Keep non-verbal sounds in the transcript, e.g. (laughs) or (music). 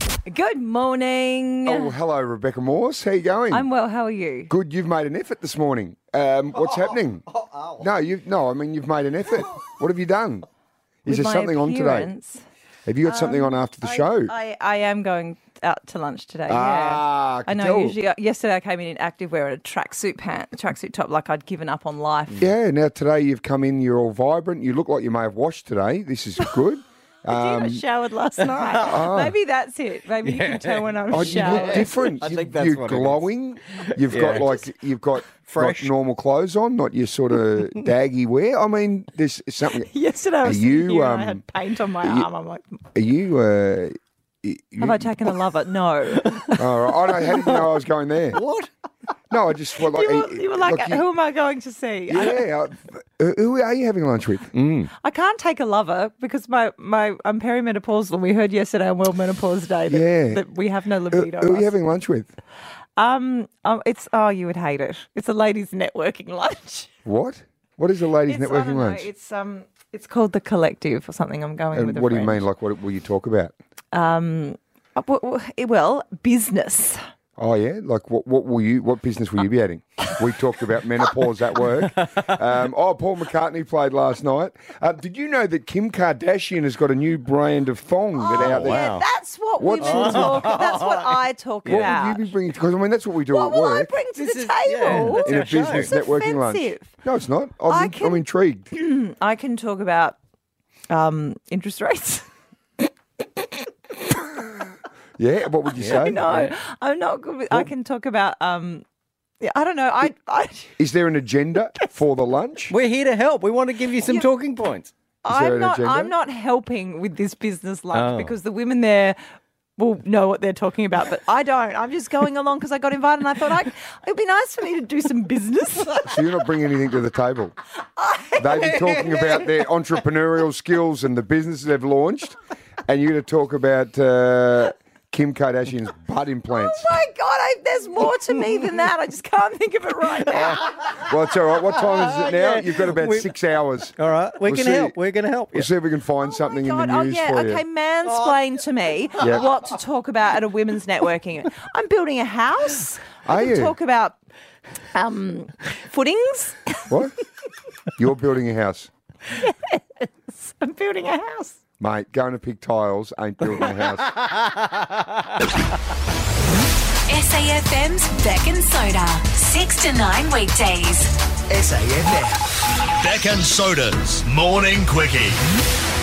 Good morning. Oh, hello, Rebecca Morse. How you going? I'm well. How are you? good. You've made an effort this morning. Um, what's Oh, happening? No, you. No, I mean you've made an effort. what have you done? With Is there my something on today? appearance, Um, Have you got something on after the show? I, I am going out to lunch today. Ah, I yeah. I can know. tell. Usually, uh, yesterday I came in in activewear and a tracksuit pant, tracksuit top, like I'd given up on life. yeah. Now today you've come in. You're all vibrant. You look like you may have washed today. (laughs) This is good. I um, did, I showered (laughs) last night. Ah. Maybe that's it. Maybe you can tell when (laughs) I'm Oh, you showered. look different. I You- think that's you're what it is. glowing. You've got like you've got fresh. like normal clothes on, not your sort (laughs) of daggy wear. I mean, there's something. Yesterday I was you, sitting here and I um, had paint on my arm. I'm like, Are you? Uh, y- you have I taken a lover? (laughs) No. all right. I don't. How did you know I was going there? What? No, I just well, like, you, were, you were like, look, you- who am I going to see? I- Yeah, uh, I- who- who are you having lunch with? Mm. I can't take a lover because my, my I'm perimenopausal. We heard yesterday on World Menopause Day that, Yeah. Uh, that we have no Who, libido. who are us. you having lunch with? Um, um, it's oh, you would hate it. It's a ladies' networking lunch. (laughs) What? What is a ladies' It's, I networking don't know, lunch? It's um, it's called the collective or something. I'm going with. and a what do you friend. mean? Like, what will you talk about? Uh, w- w- Well, business. Oh yeah, like what? What will you? What business will you be adding? We talked about menopause at work. Um, oh, Paul McCartney played last night. Uh, did you know that Kim Kardashian has got a new brand of thong that out there? Oh, Yeah, that's what What's- (laughs) women talk. That's what I talk What about. will you be bringing? Because I mean, that's what we do what at will I work. bring to This the is- yeah, table? that's in a It's our show. business It's networking lunch. offensive. No, it's not. I I'm, I'm can- intrigued. (clears throat) I can talk about um, interest rates. Yeah, what would you (laughs) say? no, I'm not good. With, I can talk about. Um, yeah, I don't know. I, I, Is there an agenda for the lunch? We're here to help. We want to give you some talking points. there I'm an not. agenda? I'm not helping with this business lunch Oh. because the women there will know what they're talking about, but I don't. I'm just going along because I got invited and I thought I, it'd be nice for me to do some business. (laughs) Oh So you're not bringing anything to the table. They've been talking (laughs) about their entrepreneurial skills and the businesses they've launched, and you're going to talk about uh, Kim Kardashian's butt implants. My God, I, there's more to me than that. I just can't think of it right now. Well, it's all right. What time is it (laughs) now? Yeah. You've got about We- six hours. All right. We We'll can see- help. We're going to help you. We'll see if we can find something God, in the news oh yeah, for okay. you. Mansplain to me Yeah. what to talk about at a women's networking. I'm building a house. Are I can you? talk about um, footings. (laughs) What? You're building a house. I'm building a house. Mate, going to pick tiles ain't building a house. SAFM's Beck and Soda. Six to nine weekdays. Beck and Soda's Morning Quickie.